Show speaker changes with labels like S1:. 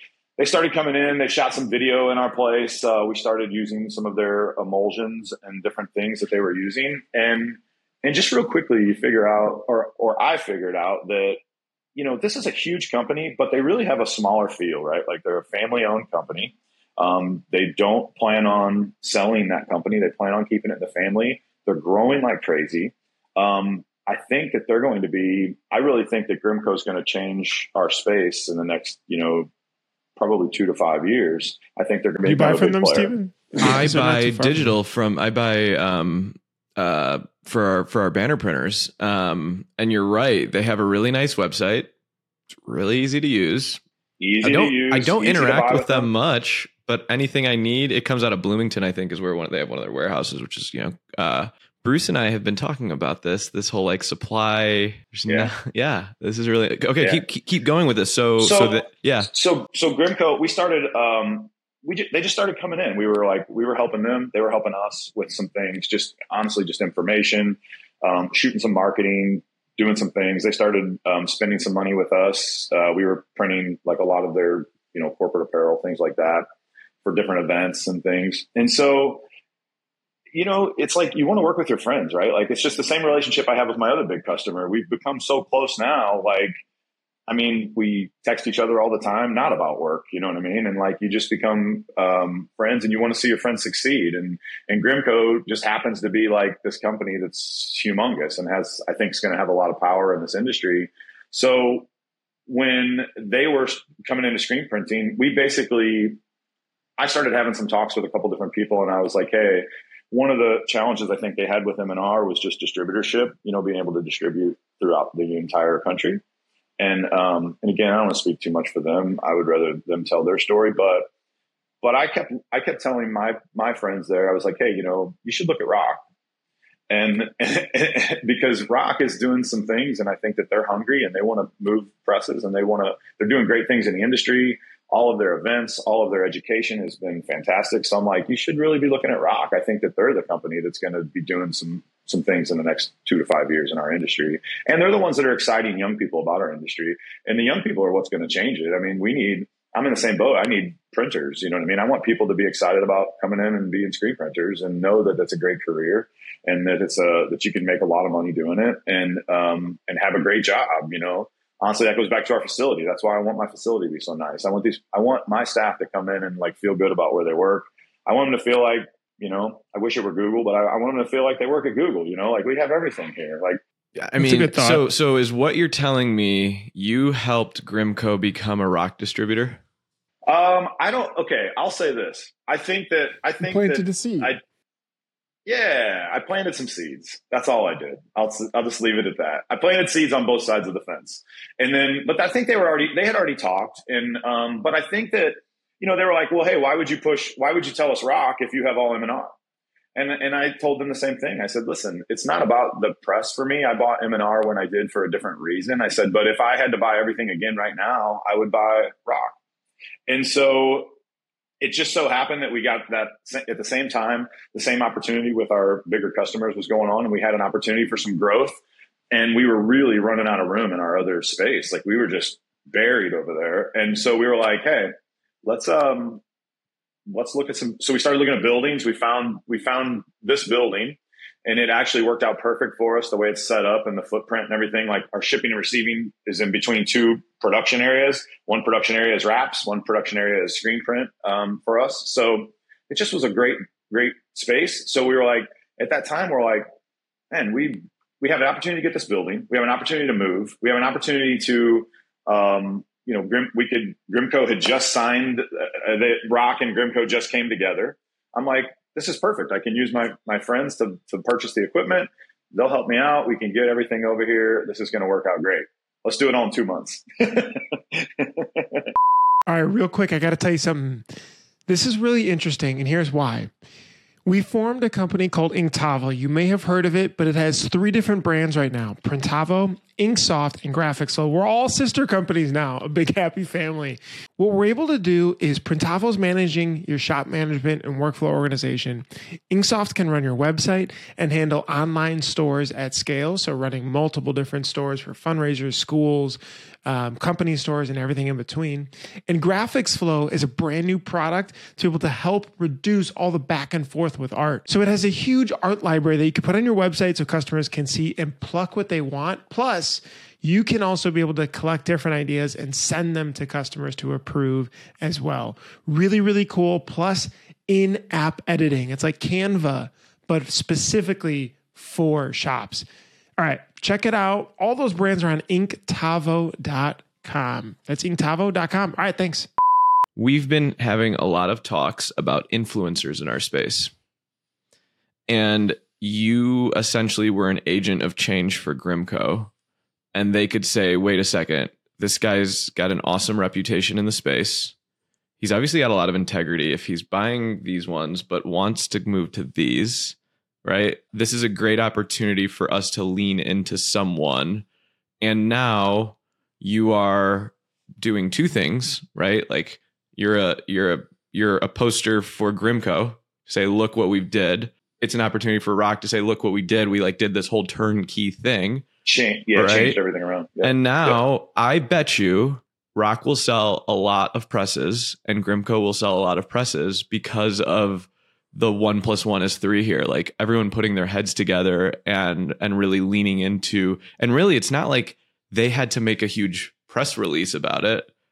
S1: they started coming in. They shot some video in our place. Uh, we started using some of their emulsions and different things that they were using, and and just real quickly, you figure out, or or I figured out that you know this is a huge company, but they really have a smaller feel, right? Like they're a family owned company. Um, they don't plan on selling that company. They plan on keeping it in the family. They're growing like crazy. Um, I think that they're going to be. I really think that Grimco is going to change our space in the next, you know, probably two to five years. I think they're going to be.
S2: You buy from them, player. Steven?
S3: I buy digital from. I buy um uh for our for our banner printers. Um, and you're right. They have a really nice website. It's really easy to use.
S1: Easy
S3: I don't.
S1: Use,
S3: I don't interact with them, them much but anything I need, it comes out of Bloomington. I think is where one they have one of their warehouses, which is you know, uh, Bruce and I have been talking about this. This whole like supply, yeah, yeah. This is really okay. Yeah. Keep, keep going with this. So, so, so that yeah.
S1: So so Grimco, we started. Um, we just, they just started coming in. We were like we were helping them. They were helping us with some things. Just honestly, just information, um, shooting some marketing, doing some things. They started um, spending some money with us. Uh, we were printing like a lot of their you know corporate apparel, things like that for different events and things. And so, you know, it's like you want to work with your friends, right? Like it's just the same relationship I have with my other big customer. We've become so close now. Like, I mean, we text each other all the time, not about work, you know what I mean? And like you just become um, friends and you want to see your friends succeed. And and Grimco just happens to be like this company that's humongous and has, I think, is going to have a lot of power in this industry. So when they were coming into screen printing, we basically I started having some talks with a couple different people, and I was like, hey, one of the challenges I think they had with M&R was just distributorship, you know, being able to distribute throughout the entire country. And um, and again, I don't want to speak too much for them. I would rather them tell their story, but but I kept I kept telling my my friends there, I was like, hey, you know, you should look at ROQ. And because ROQ is doing some things, and I think that they're hungry and they want to move presses and they want to, they're doing great things in the industry all of their events, all of their education has been fantastic. So I'm like, you should really be looking at ROQ. I think that they're the company that's going to be doing some some things in the next two to five years in our industry. And they're the ones that are exciting young people about our industry. And the young people are what's going to change it. I mean, we need, I'm in the same boat. I need printers. You know what I mean? I want people to be excited about coming in and being screen printers and know that that's a great career and that it's a, that you can make a lot of money doing it and, um, and have a great job, you know? honestly, that goes back to our facility. That's why I want my facility to be so nice. I want these, I want my staff to come in and like feel good about where they work. I want them to feel like, you know, I wish it were Google, but I, I want them to feel like they work at Google. You know, like we have everything here. Like,
S3: yeah, I mean, so so is what you're telling me? You helped Grimco become a ROQ distributor?
S1: Um, I don't. Okay, I'll say this. I think that I think planted that
S2: the seed.
S1: I, yeah, I planted some seeds. That's all I did. I'll I'll just leave it at that. I planted seeds on both sides of the fence, and then, but I think they were already they had already talked, and um, but I think that you know they were like, well, hey, why would you push? Why would you tell us ROQ if you have all M and R? And and I told them the same thing. I said, listen, it's not about the press for me. I bought M and R when I did for a different reason. I said, but if I had to buy everything again right now, I would buy ROQ. And so it just so happened that we got that at the same time, the same opportunity with our bigger customers was going on, and we had an opportunity for some growth. And we were really running out of room in our other space. Like we were just buried over there. And so we were like, hey, let's um let's look at some so we started looking at buildings. We found we found this building and it actually worked out perfect for us the way it's set up and the footprint and everything. Like our shipping and receiving is in between two production areas. One production area is wraps one production area is screen print um, for us. So it just was a great great space. So we were like at that time we're like man we we have an opportunity to get this building. We have an opportunity to move. We have an opportunity to um, you know Grim, we could grimco had just signed uh, the ROQ and grimco just came together i'm like this is perfect. I can use my my friends to to purchase the equipment. They'll help me out. We can get everything over here. This is going to work out great. Let's do it all in two months.
S2: All right, real quick, I got to tell you something. This is really interesting, and here's why. We formed a company called Inktavo. You may have heard of it, but it has three different brands right now Printavo, Inksoft, and Graphics. So we're all sister companies now, a big happy family. What we're able to do is Printavo's managing your shop management and workflow organization. Inksoft can run your website and handle online stores at scale. So running multiple different stores for fundraisers, schools, um, company stores, and everything in between. And Graphics Flow is a brand new product to be able to help reduce all the back and forth with art. So it has a huge art library that you can put on your website so customers can see and pluck what they want. Plus, you can also be able to collect different ideas and send them to customers to approve as well. Really, really cool. Plus, in app editing. It's like Canva, but specifically for shops. All right, check it out. All those brands are on inktavo.com. That's inktavo.com. All right, thanks.
S3: We've been having a lot of talks about influencers in our space. And you essentially were an agent of change for Grimco. And they could say, wait a second, this guy's got an awesome reputation in the space. He's obviously got a lot of integrity if he's buying these ones, but wants to move to these right? This is a great opportunity for us to lean into someone. And now you are doing two things, right? Like you're a you're a you're a poster for Grimco. Say, look what we've did. It's an opportunity for ROQ to say, look what we did. We like did this whole turnkey thing.
S1: Change, yeah, right? changed everything around.
S3: Yep. And now yep. I bet you ROQ will sell a lot of presses and Grimco will sell a lot of presses because of the one plus one is three here. Like everyone putting their heads together and and really leaning into and really it's not like they had to make a huge press release about it.